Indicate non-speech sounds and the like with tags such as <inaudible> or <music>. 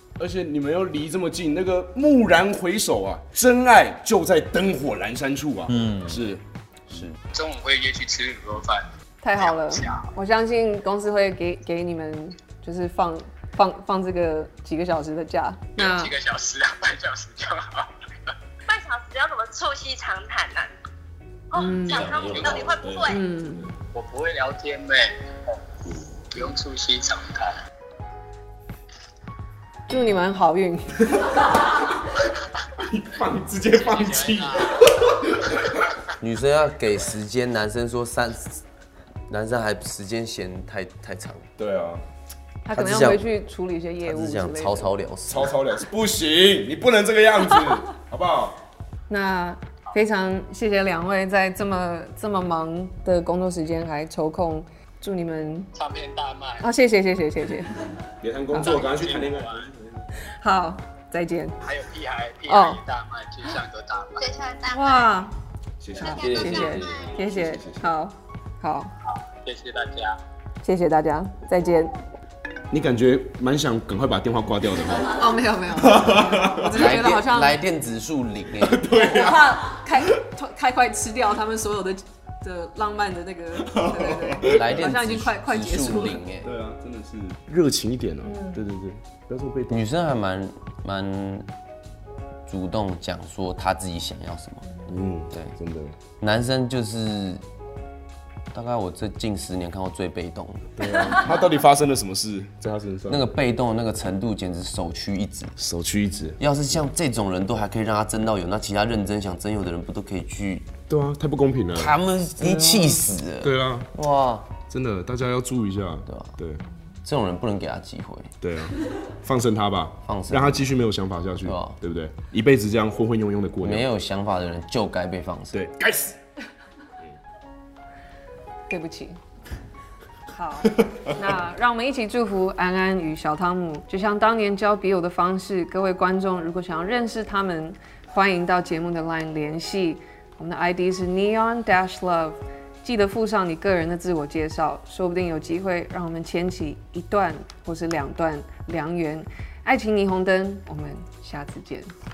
而且你们又离这么近，那个蓦然回首啊，真爱就在灯火阑珊处啊。嗯，是中午会约去吃卤肉饭，太好了了解啊，我相信公司会给给你们就是放放放这个几个小时的假。有几个小时 <laughs> 啊，半小时就好。半小时要怎么促膝长谈呢、哦，讲他们到底会不会？嗯，我不会聊天妹，不用促膝长谈。祝你们好运。放直接放弃。女生要给时间，男生说三，男生还时间嫌太太长，对啊，他可能他只想要回去处理一些业他只务哎之类想的。草草了事。草草了事，不行，你不能这个样 <laughs> 子，好不好？那非常谢谢两位在这么这么忙的工作时间还抽空，祝你们唱片大卖，啊，谢谢谢谢谢谢，别谈工作，赶快去谈恋爱。好，再见。还有屁孩，屁孩也大卖，街上都大卖。接下来大家哇，谢谢，谢谢谢谢谢谢谢谢，好，好，谢谢大家。谢谢大家，再见。你感觉蛮想赶快把电话挂掉的吗？哦，没有没有，我只是觉来得好电像来电指数零 <laughs> 哎、我怕开太快吃掉他们所有的的浪漫的那个，对对对，来电好像已经快快指结数欸束了零哎、对啊，真的是热情一点哦。对对对，不要说被 <laughs> 动。女生还蛮蛮主动讲说她自己想要什么，嗯，对真的。男生就是大概我这近十年看过最被动的，对啊，他到底发生了什么事在他身上？那那个个被动的那个程度简直首屈一指。首屈一指。要是像这种人都还可以让他争到有，那其他认真想争有的人不都可以去？对啊，太不公平了。他们已经气死了。对啊，哇，真的，大家要注意一下。对啊对这种人不能给他机会。对啊，放生他吧，放生让他继续没有想法下去对啊，对不对？一辈子这样昏昏庸庸的过掉。没有想法的人就该被放生。对，该死。对不起。 <laughs> 好，那让我们一起祝福安安与小汤姆，就像当年交笔友的方式。各位观众，如果想要认识他们，欢迎到节目的 LINE 联系，我们的 ID 是 Neon Dash Love，记得附上你个人的自我介绍，说不定有机会让我们牵起一段或是两段良缘。爱情霓虹灯，我们下次见，